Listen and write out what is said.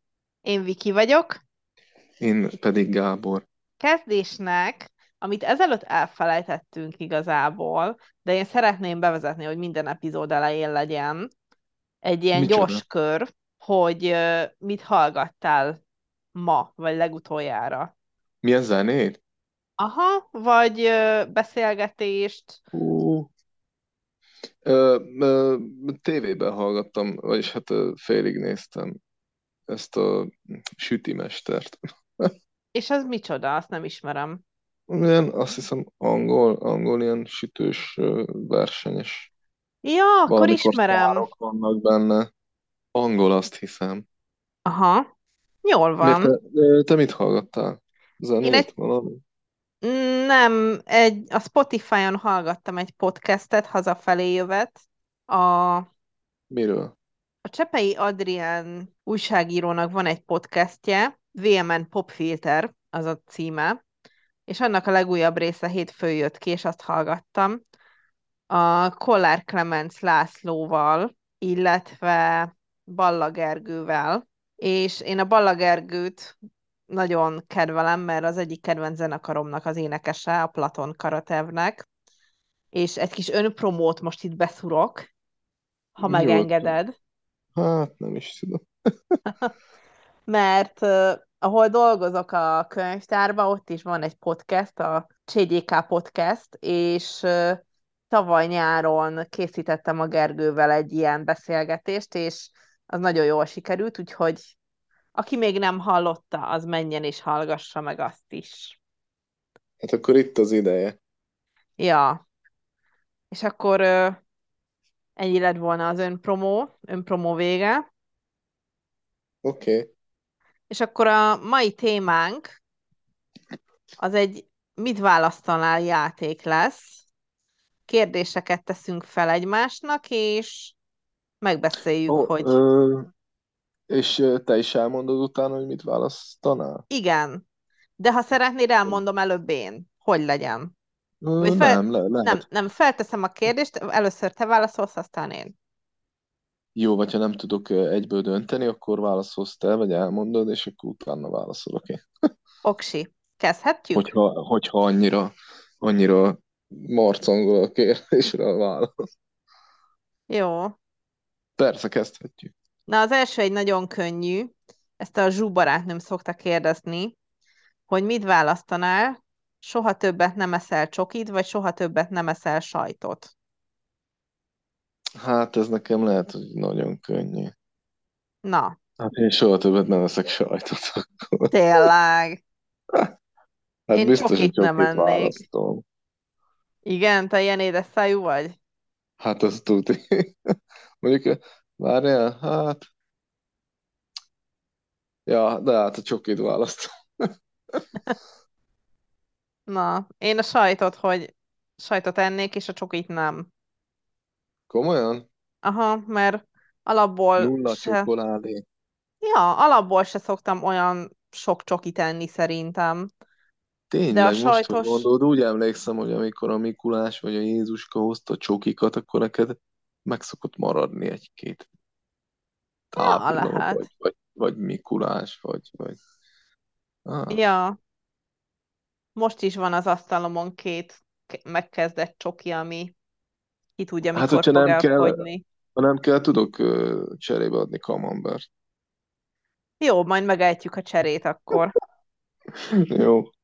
Én Viki vagyok. Én pedig Gábor. Kezdésnek, amit ezelőtt elfelejtettünk igazából, de én szeretném bevezetni, hogy minden epizód elején legyen egy ilyen Micsoda? gyors kör, hogy ö, mit hallgattál ma, vagy legutoljára. Mi a zenéd? Aha, vagy ö, beszélgetést. Hú. Ö, ö, tévében hallgattam, vagyis hát ö, félig néztem ezt a sütimestert. És ez micsoda, azt nem ismerem. Ilyen, azt hiszem angol, angol ilyen sütős ö, versenyes. Ja, akkor Valamikor ismerem. sztárok vannak benne. Angol, azt hiszem. Aha, jól Miért van. te, ö, te mit hallgattál? Zenét, egy- valami? Nem, egy, a Spotify-on hallgattam egy podcastet, hazafelé jövet. A, Miről? a Csepei Adrián újságírónak van egy podcastje, VMN Popfilter, az a címe, és annak a legújabb része hétfőn jött ki, és azt hallgattam. A Kollár Clemens Lászlóval, illetve Balla Gergővel, és én a Balla Gergőt nagyon kedvelem, mert az egyik kedvenc zenekaromnak az énekese, a Platon Karatevnek, és egy kis önpromót most itt beszurok, ha Jó. megengeded. Hát nem is tudom. mert uh, ahol dolgozok a könyvtárban, ott is van egy podcast, a CDK podcast, és uh, tavaly nyáron készítettem a Gergővel egy ilyen beszélgetést, és az nagyon jól sikerült, úgyhogy aki még nem hallotta, az menjen és hallgassa meg azt is. Hát akkor itt az ideje. Ja. És akkor ö, ennyi lett volna az önpromó, önpromó vége. Oké. És akkor a mai témánk az egy mit választanál játék lesz. Kérdéseket teszünk fel egymásnak, és megbeszéljük, Ó, hogy ö, és ö, te is elmondod utána, hogy mit választanál? igen. De ha szeretnéd, elmondom előbb én, hogy legyen. Ö, Vagy fel- nem, le, lehet. Nem, nem, felteszem a kérdést, először te válaszolsz, aztán én. Jó, vagy ha nem tudok ö, egyből dönteni, akkor válaszolsz te, vagy elmondod, és akkor utána válaszolok én. Oksi, kezdhetjük? Hogyha, hogyha annyira, annyira marcangol a kérdésre a válasz. Jó. Persze, kezdhetjük. Na, az első egy nagyon könnyű. Ezt a Zsú barátnőm szokta kérdezni, hogy mit választanál, soha többet nem eszel csokit, vagy soha többet nem eszel sajtot. Hát ez nekem lehet, hogy nagyon könnyű. Na, Hát én soha többet nem eszek sajtot akkor. tényleg. Hát Én biztos, hogy csokit nem csokit ennék. választom. Igen, te ilyen édes szájú vagy? Hát az tuti. Mondjuk, várjál, hát... Ja, de hát a csokit választom. Na, én a sajtot, hogy sajtot ennék, és a csokit nem. Komolyan? Aha, mert alapból Nulla se... csokoládé. Ja, alapból se szoktam olyan sok csokit enni szerintem. Tényleg, most, hogy sajtos- gondolod, úgy emlékszem, hogy amikor a Mikulás vagy a Jézuska hozta csokikat, akkor neked meg szokott maradni egy-két tápiló, lehet. vagy, vagy, vagy Mikulás, vagy, vagy... Ah, Ja. Most is van az asztalomon két ke- megkezdett csoki, ami ki tudja, Hát, mikor hogyha fog nem kell- elfogyni. ha nem kell, tudok ö, cserébe adni kamembert. Jó, majd megejtjük a cserét akkor. Jó.